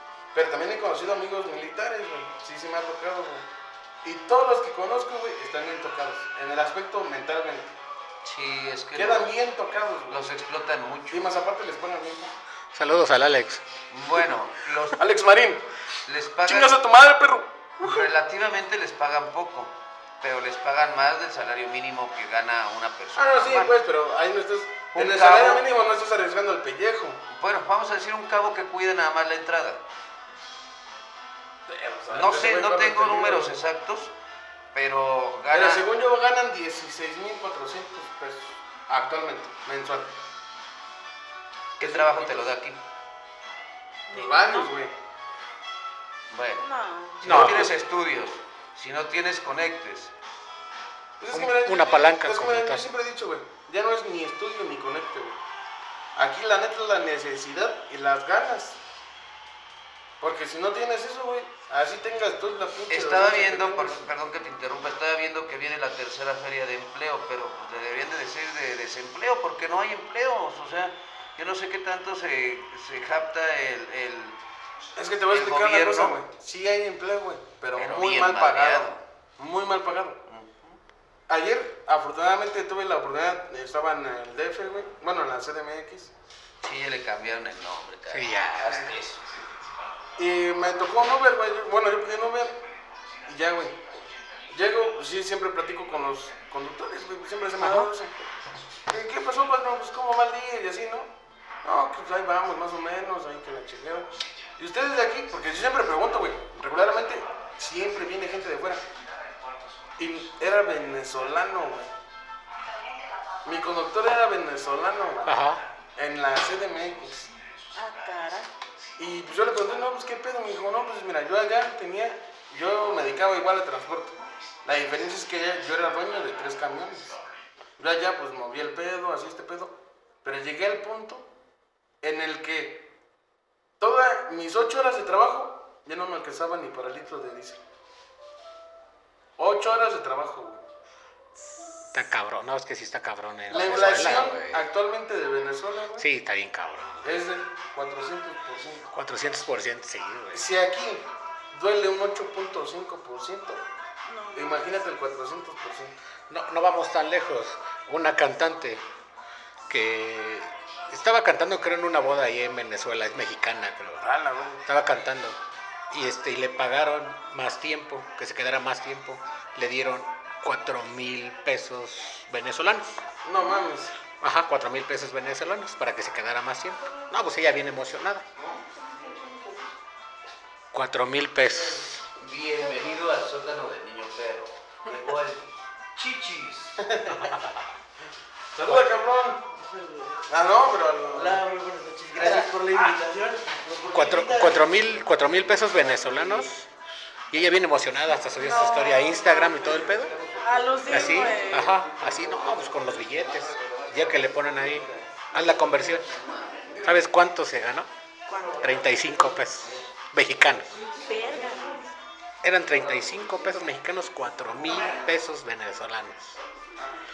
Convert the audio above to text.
Pero también he conocido amigos militares, güey. Sí, sí me ha tocado, güey. Y todos los que conozco, güey, están bien tocados. En el aspecto mental, güey. Sí, es que Quedan los, bien tocados, güey. los explotan mucho. Y más aparte les ponen bien. Saludos al Alex. Bueno, los, Alex Marín, les pagan... chingas a tu madre, perro. Relativamente les pagan poco, pero les pagan más del salario mínimo que gana una persona. Ah, no, sí, normal. pues, pero ahí no estás. Un En el cabo. salario mínimo no estás arriesgando el pellejo. Bueno, vamos a decir un cabo que cuide nada más la entrada. Ah, O sea, No ese sé, güey no corre tengo peligro. números exactos, pero Pero gana. según yo ganan 16.400 pesos actualmente, mensual. ¿Qué trabajo te lo da aquí? Pues varios, güey. Bueno, No. si No. no tienes estudios, si no tienes conectes, Pues Un- mira, una palanca Es que como mira, yo tal. siempre he dicho, güey, ya no es ni estudio ni conecte, güey. Aquí la neta es la necesidad y las ganas. Porque si no tienes eso, güey, así tengas tú la pinche. estaba desgracia que viendo, tengas. por- perdón que te interrumpa, estaba viendo que viene la tercera feria de empleo, pero pues, le deberían de decir de desempleo, porque no hay empleos, o sea, yo no sé qué tanto se, se japta el, el- Es que te voy a el explicar una cosa, güey. gobierno. Sí hay empleo, güey, pero, Pero muy bien mal pagado. madreado. Muy mal pagado. Ayer, afortunadamente, tuve la oportunidad, estaba en el DF, güey, bueno, en la CDMX, Sí, ya le cambiaron el nombre, caray. Sí, ya. Hasta eso. y me tocó un Uber, güey, yo- bueno, yo pedí un Uber, y ya, güey, llego, sí, siempre platico con los conductores, güey, pues siempre se me ha dado eso. Eh, ¿Qué pasó, patrón? Pues, ¿cómo va el día? Y así, ¿no? No, que, pues ahí vamos, más o menos, ahí que la chingada. Y ustedes de aquí, porque yo siempre pregunto, güey, regularmente siempre viene gente de fuera. Y era venezolano, güey. Mi conductor era venezolano, güey. Ajá. En la CDMX. Ah, cara. Y pues yo le pregunté, no, pues qué pedo. Me dijo, no, pues mira, yo allá tenía, yo me dedicaba igual al transporte. La diferencia es que yo era dueño de tres camiones. Yo allá pues moví el pedo, así este pedo. Pero llegué al punto en el que todas mis ocho horas de trabajo ya no me alcanzaba ni para el litro de diésel. Ocho horas de trabajo, güey. Está cabrón. No, es que sí está cabrón. en La Venezuela, inflación güey. actualmente de Venezuela, güey, Sí, está bien cabrón. es del 400%. 400% sí, güey. Si aquí duele un 8.5%, No. imagínate el 400%. No, no vamos tan lejos. Una cantante que estaba cantando, creo, en una boda ahí en Venezuela, es mexicana, creo. Rala, güey. Estaba cantando. Y, este, y le pagaron más tiempo, que se quedara más tiempo. Le dieron 4 mil pesos venezolanos. No mames. Ajá, 4 mil pesos venezolanos para que se quedara más tiempo. No, pues ella bien emocionada. 4 mil pesos. Bienvenido al sótano del niño perro. Llegó el chichis. Saluda, cabrón. Ah, no, pero. ah, Hola, muy buenas noches. Gracias por la invitación. 4 mil cuatro mil pesos venezolanos. Y ella bien emocionada, hasta subió su historia a Instagram y todo el pedo. Alucín, Así, güey. ajá, así no, pues con los billetes. ya que le ponen ahí, haz la conversión. ¿Sabes cuánto se ganó? Cuando 35 pesos mexicanos. verga. Eran 35 pesos mexicanos, 4 mil pesos venezolanos.